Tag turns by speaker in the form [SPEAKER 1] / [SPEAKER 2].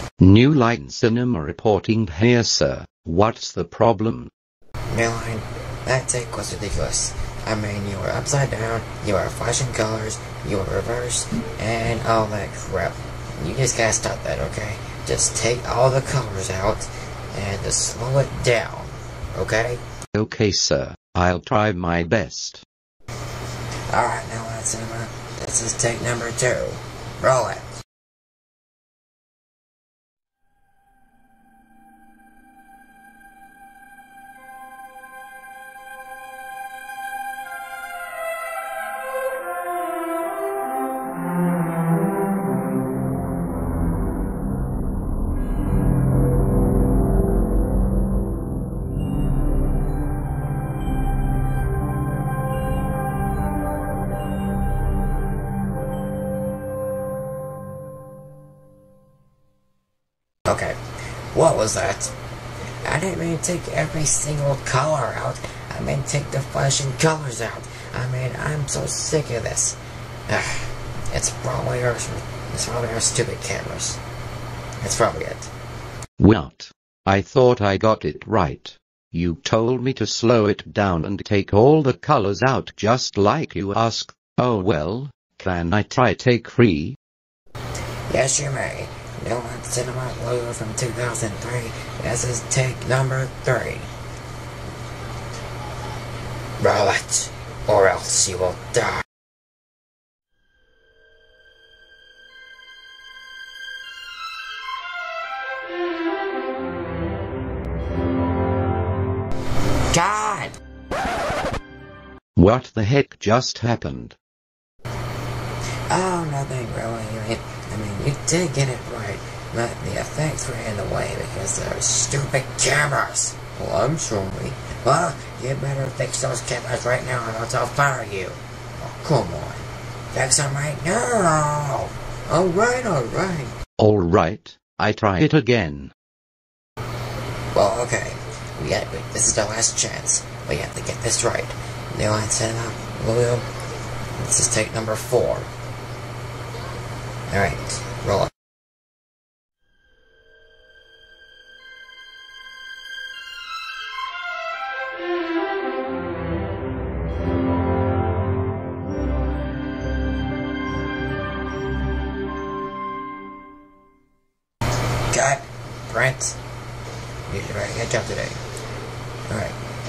[SPEAKER 1] New Line Cinema reporting here, sir. What's the problem?
[SPEAKER 2] Line, that take was ridiculous. I mean, you were upside down, you were flashing colors, you were reversed, and all that crap. You just gotta stop that, okay? Just take all the colors out and just slow it down, okay?
[SPEAKER 1] Okay, sir. I'll try my best.
[SPEAKER 2] Alright, New Line Cinema, this is take number two. Roll it. Okay, what was that? I didn't mean to take every single color out. I meant take the flashing colors out. I mean, I'm so sick of this. Ugh, it's probably our, it's probably our stupid cameras. That's probably it.
[SPEAKER 1] What? I thought I got it right. You told me to slow it down and take all the colors out just like you asked. Oh well, can I try take three?
[SPEAKER 2] Yes, you may. Line Cinema logo from 2003. This is take number three. Roll it, or else you will die. God!
[SPEAKER 1] What the heck just happened?
[SPEAKER 2] Oh, nothing really. I mean, I mean, you did get it but the effects were in the way because those stupid cameras. Well, I'm sorry. Well, you better fix those cameras right now or else I'll fire you. Oh, come on. Fix them right now. Alright, alright.
[SPEAKER 1] Alright, I try it again.
[SPEAKER 2] Well, okay. We got wait, this is the last chance. We have to get this right. New Line Cinema, William. This is take number four. Alright, roll it. Cut. Brent. You did a very good job today. Alright.